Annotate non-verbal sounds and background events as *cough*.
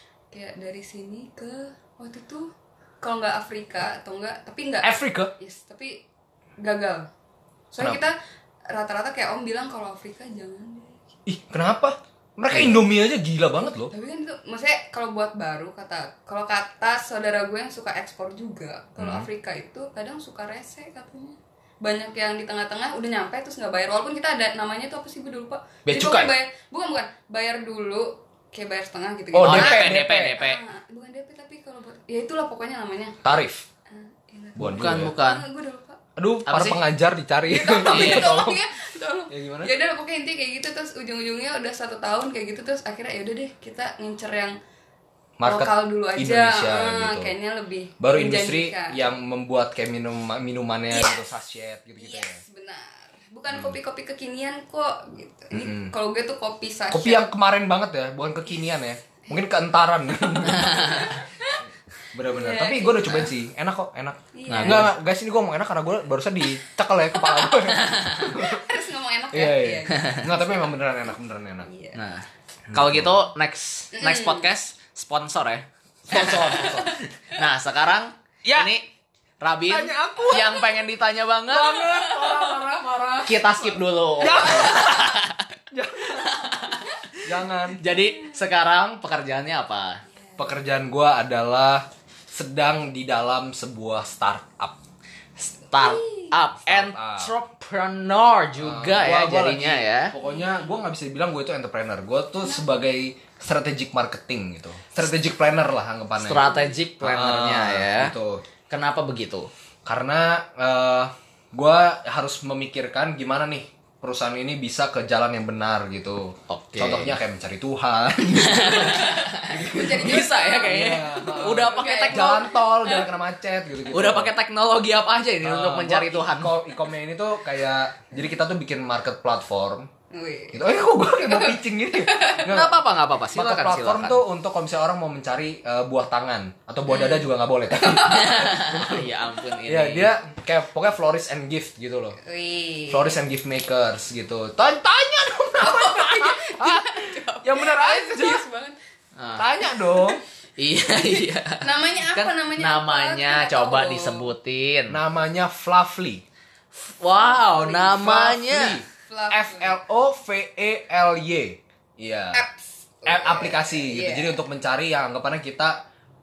Kayak dari sini ke waktu itu kalau nggak Afrika atau nggak, tapi nggak. Afrika. Yes, tapi gagal. Soalnya Kenapa? kita rata-rata kayak Om bilang kalau Afrika jangan deh. Ih, kenapa? Mereka Indomie aja gila banget loh. Tapi kan itu maksudnya kalau buat baru kata kalau kata saudara gue yang suka ekspor juga, kalau Hmm. Afrika itu kadang suka rese katanya. Banyak yang di tengah-tengah udah nyampe terus nggak bayar walaupun kita ada namanya itu apa sih gue udah lupa. Bea Jadi cukai? pokoknya bayar, bukan bukan, bayar dulu kayak bayar setengah gitu Oh, DP, DP, DP, DP. Ah, bukan DP tapi kalau buat ya itulah pokoknya namanya. Tarif. Ah, ingat. Bukan, Bukan, juga ya. bukan. Ah, gue udah lupa. Aduh, Apa para sih? pengajar dicari. Iya, tolong ya tolong Ya, gimana? ya udah pokoknya intinya kayak gitu terus ujung-ujungnya udah satu tahun kayak gitu terus akhirnya ya udah deh kita ngincer yang Market lokal dulu aja Indonesia, Ah, gitu. kayaknya lebih Baru industri ya. menjanjikan. Iya. yang membuat kayak minum minumannya gitu sachet gitu-gitu ya. yes benar bukan Hmm. kopi-kopi kekinian kok gitu ini kalau gue tuh kopi sachet Kopi yang kemarin banget ya, bukan kekinian ya. Mungkin *laughs* keentaran. Bener-bener. Iya, Tapi gue udah cobain sih. Enak kok, enak. Iya. Nah, enggak, enggak, guys, ini gue mau enak karena gue barusan dicekel ya kepala *laughs* *laughs* gue. harus ngomong enak ya Iya, *laughs* iya. Iya. Enggak, tapi memang beneran enak, beneran enak. Iya. Nah, kalau gitu next next podcast sponsor ya. Sponsor, Ya. sponsor. *laughs* Nah, sekarang ini Rabin yang pengen ditanya banget. Kita skip dulu. Jangan. Jadi sekarang pekerjaannya apa? Pekerjaan gue adalah sedang di dalam sebuah startup. Startup, entrepreneur juga Gua- ya gua jadinya lagi- ya. Pokoknya gue nggak bisa bilang gue itu entrepreneur. Gue tuh sebagai strategic marketing gitu. Strategic planner lah anggapannya. Strategic plannernya Ah, ya. Gitu. Kenapa begitu? Karena eh, gua gue harus memikirkan gimana nih perusahaan ini bisa ke jalan yang benar gitu. Oke. Contohnya kayak mencari Tuhan, Gue jadi Bisa ya kayaknya. Udah pakai Kayak teknologi. jalan tol, Iya. jangan Ah, kena macet gitu. -gitu. Udah pakai teknologi apa aja ini untuk mencari Tuhan? E-comnya ini tuh kayak jadi kita tuh bikin market platform. Wih. Gitu. Eh kok gue kayak mau pitching gini? Nggak apa-apa, nggak apa-apa. Maka Silakan, platform silakan. *laughs* tuh untuk kalau misalnya orang mau mencari eh, buah tangan atau buah dada juga *laughs* nggak boleh. ya ampun ini. Iya dia kayak pokoknya florist and gift gitu loh. Iya. Wih. *laughs* Florist and gift makers gitu. Tanya, tanya dong namanya. Yang benar Iya, aja. Serius banget. Ah, Tanya dong. iya iya. Namanya apa? Kan namanya apa? namanya Kita nggak coba tahu. disebutin. Namanya Fluffy. Wow, namanya. Fluffy. F L O V E L Y. Iya. Apps. App aplikasi gitu. Iya. Jadi untuk mencari yang anggapannya kita